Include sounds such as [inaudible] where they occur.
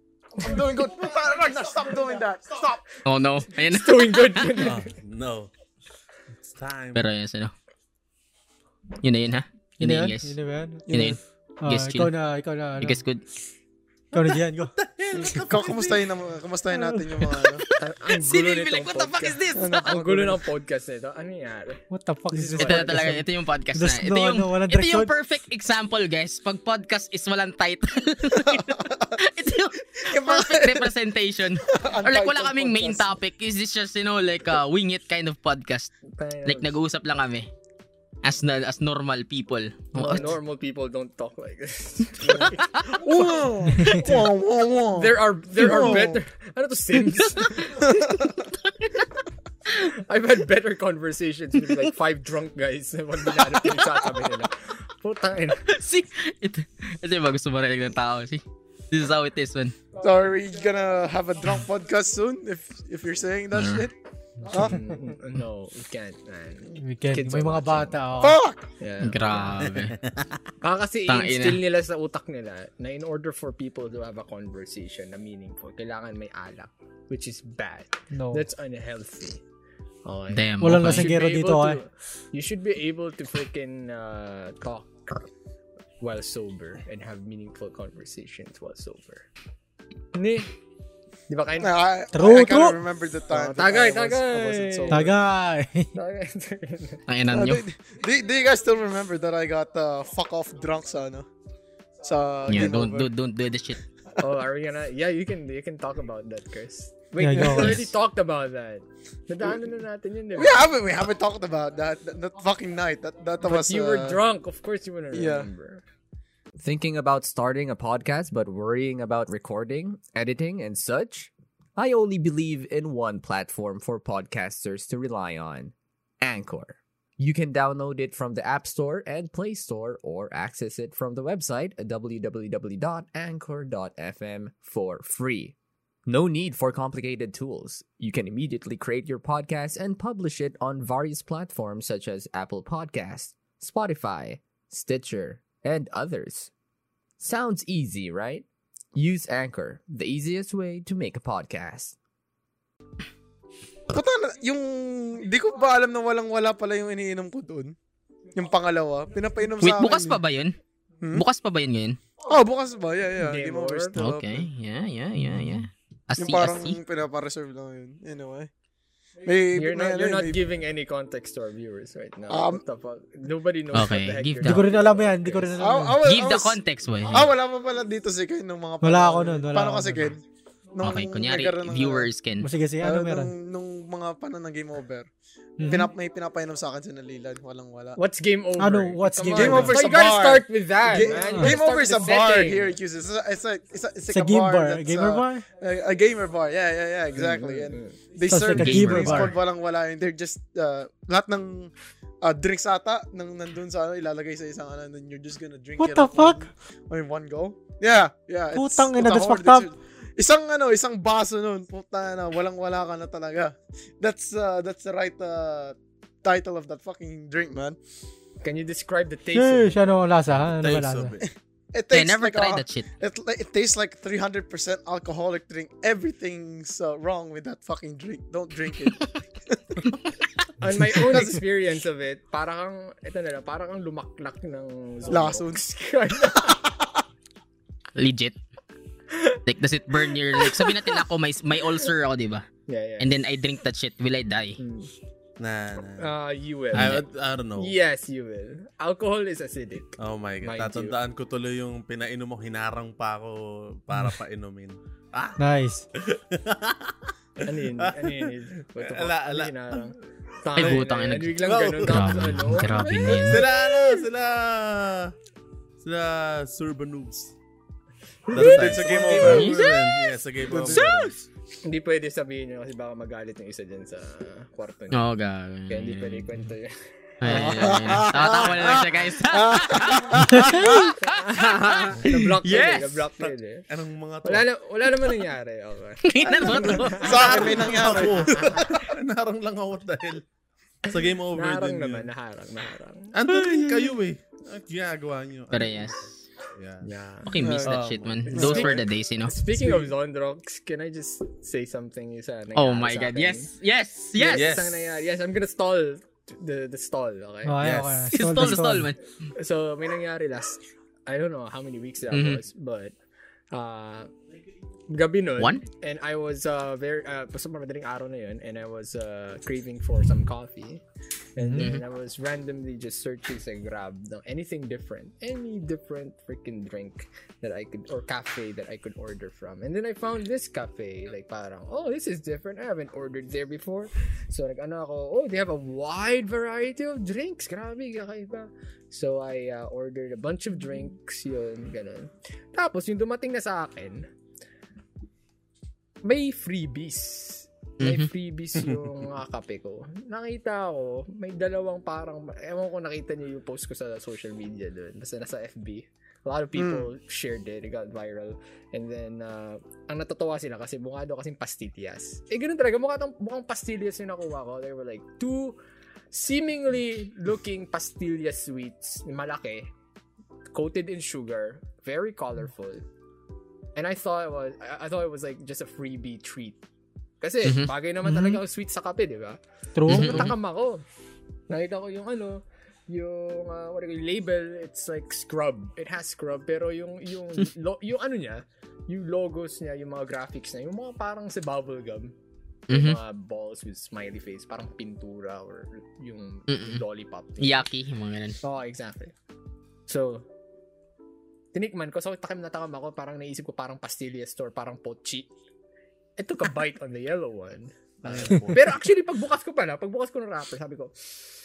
I'm doing [laughs] good. Ragnar, Stop doing that. Stop. Oh no. Ayun na. [laughs] Doing good. [laughs] Ah, no. It's time. Pero yes, ano. Yun na yun ha. Yun na yun guys. Yun na yun. Yun na yun. Ah, Yes, chill. ikaw na, ikaw na, You ano, guys good? ikaw na dyan, go. Ka- kamustahin, na, kamustahin natin yung mga ano. [laughs] Ang gulo nitong podcast. this? Ang gulo ng podcast eh, nito. Ano nangyari? What the fuck is this? Ito na talaga, ito yung podcast na. There's Ito no, yung, ano, walang ito yung direksyon. perfect example, guys. Pag podcast is walang [laughs] title. ito yung perfect [laughs] representation. Or like, wala kaming main topic. Is this just, you know, like a wing it kind of podcast. Like, nag-uusap lang kami. As na, as normal people. Well, What? normal people don't talk like this. Wow! wow, wow, wow. there are there are Oh. No. better. [laughs] Ano to Sims? I've had better conversations with like five drunk guys na pag binanap yung sasabi nila. Putang ina. [laughs] See? Ito, ito yung mga gusto marinig ng tao. See? This is how it is, man. So are we gonna have a drunk podcast soon? If if you're saying that shit? Huh? Mm, No, we can't, man. Weekend, Kids may are mga bata. oh. Fuck! Yeah. [laughs] Grabe. Ah, kasi Tangina. i-instill nila sa utak nila na in order for people to have a conversation na meaningful, kailangan may alak, which is bad. No. That's unhealthy. Oh, Okay. Damn. Walang okay. You should lasing- be Pasagero able dito, to- ah. You should be able to freaking uh, talk while sober and have meaningful conversations while sober. Ni. Di ba kayo? [laughs] No, I, True, I, I kinda true. remember the time. Oh, that tagay, I was- I wasn't tagay. sober. Tagay. [laughs] Ang inan Uh, nyo. do, do, do you guys still remember that I got uh, fuck off drunk sa ano? Sa Yeah, Game don't, Over? don't, don't do this shit. Oh, are we gonna? Yeah, you can you can talk about that, Chris. Yeah, Wait, we go, already Chris. talked about that. Nadaanan na natin yun, di ba? We haven't we haven't talked about that that, that fucking night. That that But was you were uh, drunk. Of course, you wouldn't yeah. remember. Thinking about starting a podcast but worrying about recording, editing, and such? I only believe in one platform for podcasters to rely on Anchor. You can download it from the App Store and Play Store or access it from the website www.anchor.fm for free. No need for complicated tools. You can immediately create your podcast and publish it on various platforms such as Apple Podcasts, Spotify, Stitcher, and others. Sounds easy, right? Use Anchor, the easiest way to make a podcast. Puta na, yung di ko ba alam na walang wala pala yung iniinom ko doon. Yung pangalawa, pinapainom Wait, sa akin. bukas pa ba yun? Hmm? Bukas pa ba yun ngayon? Oh, bukas ba? Yeah, yeah. Game Game, over over? still up. Okay, yeah, yeah, yeah, yeah. Yung Asi, parang asi. pinapareserve lang yun. Anyway. May, You're may, not ano you're yun, not may- giving any context to our viewers right now. Um, What the fuck? Nobody knows. what okay, the heck give you're the- Hindi ko rin talking alam about, yan. Hindi ko rin Chris. Ah, alam. ah, well, Give ah, the was- context, boy. Ah, wala pa pala dito si Ken nung mga Wala ako nun, wala Paano ako ka si nun. Ken? Nung Okay, kunyari, nagkaroon ng- uh, viewers can. Mas sige sige, Ah, ano meron? Nung, nung mga paano ng game over, Mhm. pinap, may pinapainom sa akin si Nalilan. Walang wala. What's game over? Ano, what's Come game, on. game over? over So sa you gotta bar. start with that, man. Ga- You game gotta start over is a with the bar setting. here at QC. It's, a- it's like it's, a, it's like Sa a game bar. bar? that's, Gamer uh, bar? A, a gamer bar. Yeah, yeah, yeah. Exactly. And Mm-hmm. they So, it's serve like Mm-hmm. a these gamer drinks bar. pag walang wala. And they're just uh, lahat ng uh, drinks ata nang nandun sa ano ilalagay sa isang ano and then you're just gonna drink What it the up fuck? in- or in one go. Yeah, yeah. it's- Putang ina, puta, that's horror, fucked up. Isang ano, isang baso nun, puta na, walang wala ka na talaga. That's uh, that's the right uh, title of that fucking drink, man. Can you describe the taste? of it? Sheesh, ano ang lasa? Ano ang Taste lasa? of it. It I tastes never like a- tried that shit. It, li- it tastes like 300% alcoholic drink. Everything's uh, wrong with that fucking drink. Don't drink it. On my own [laughs] experience of it, parang kang, ito na lang, parang kang lumaklak ng [laughs] Lason. Legit. Like, does it burn your... Like, sabi natin ako, may, may ulcer ako, di ba? yeah, yeah. And then I drink that shit. Will I die? Nah, [laughs] nah. uh, you will. I, I don't know. Yes, you will. Alcohol is acidic. Oh my Mind God. Tatandaan ko tuloy yung pinainom mo, hinarang pa ako para painumin. Ah! Nice. Ano [laughs] yun? Ano yun? What the fuck? Ala, ala. Ano yun? Tangay Ay, butang na ina. yan. Biglang Wow. ganun. Grabe, Tapos ano? grabe na yun. Sila ano, sila... Sila Surbanooks. That's It's a game over. Yeah, it's a game over. Hindi pwede sabihin nyo kasi baka magalit yung isa dyan sa kwarto nyo. Oo, oh, gago. Kaya hindi pwede kwento [laughs] yun. Ayan, ayan, ayan. Tatawa na lang siya, guys. [laughs] Na-block yun eh. Yes! Na-block yun eh. Anong mga to? Wala, na, wala naman nangyari. Okay. [laughs] Kainan mo to. Sa akin may nangyari. Ako. [laughs] Narang lang ako dahil sa game over Naharang din naman. yun. Naharang. Naharang. Anto rin kayo eh. Ang ginagawa nyo. Pero yes. Yeah. Yeah. Okay, miss that shit, man. Those were the days, you know? Speaking of Zondrox, can I just say something? Yung sa nangyari Oh my sa God. akin? Yes. Yes. Yes. Yes. Isang nangyari. Yes, I'm gonna stall the the stall, okay? Ah. Okay, Yes. okay. Stall, the stall, stall, man. So, may nangyari last, I don't know how many weeks that Mhm. was, but, uh, gabi nun. One? And I was, uh, very, uh, basta madaling araw na yun, and I was, uh, craving for some coffee. And then I was randomly just searching sa Grab ng anything different, any different freaking drink that I could, or cafe that I could order from. And then I found this cafe, like parang, oh, this is different. I haven't ordered there before. So like ano ako, oh, they have a wide variety of drinks. Grabe, kakaiba. So I uh, ordered a bunch of drinks, yun, ganun. Tapos yung dumating na sa akin, may freebies. May Mhm. freebies yung mga kape ko. Nakita ko, may dalawang parang, ewan ko nakita niyo yung post ko sa social media doon. Basta nasa FB. A lot of people shared it. It got viral. And then, uh, ang natutuwa sila kasi mukha daw kasing pastillas. Eh, ganun talaga. Mukha tong, mukhang pastillas yung nakuha ko. There were like two seemingly looking pastilla sweets. Malaki. Coated in sugar. Very colorful. And I thought it was, I, I thought it was like just a freebie treat. Kasi Mhm. bagay naman talaga ang sweet sa kape, di ba? [laughs] True. [laughs] Mhm. Natakam ako. Nakita ko yung ano, yung uh, what do you- label, it's like scrub. It has scrub pero yung yung lo, yung ano niya, yung logos niya, yung mga graphics niya, yung mga parang sa bubble gum. Mhm. Mga balls with smiley face, parang pintura or yung Mm-mm. lollipop. Yaki, yung mga ganun. Oh, exactly. So, Tinikman ko, so takim na takim ako, parang naisip ko parang pastilya store, parang pochi. I took a bite on the yellow one. Pero actually, pagbukas ko pala, pagbukas ko ng wrapper, sabi ko,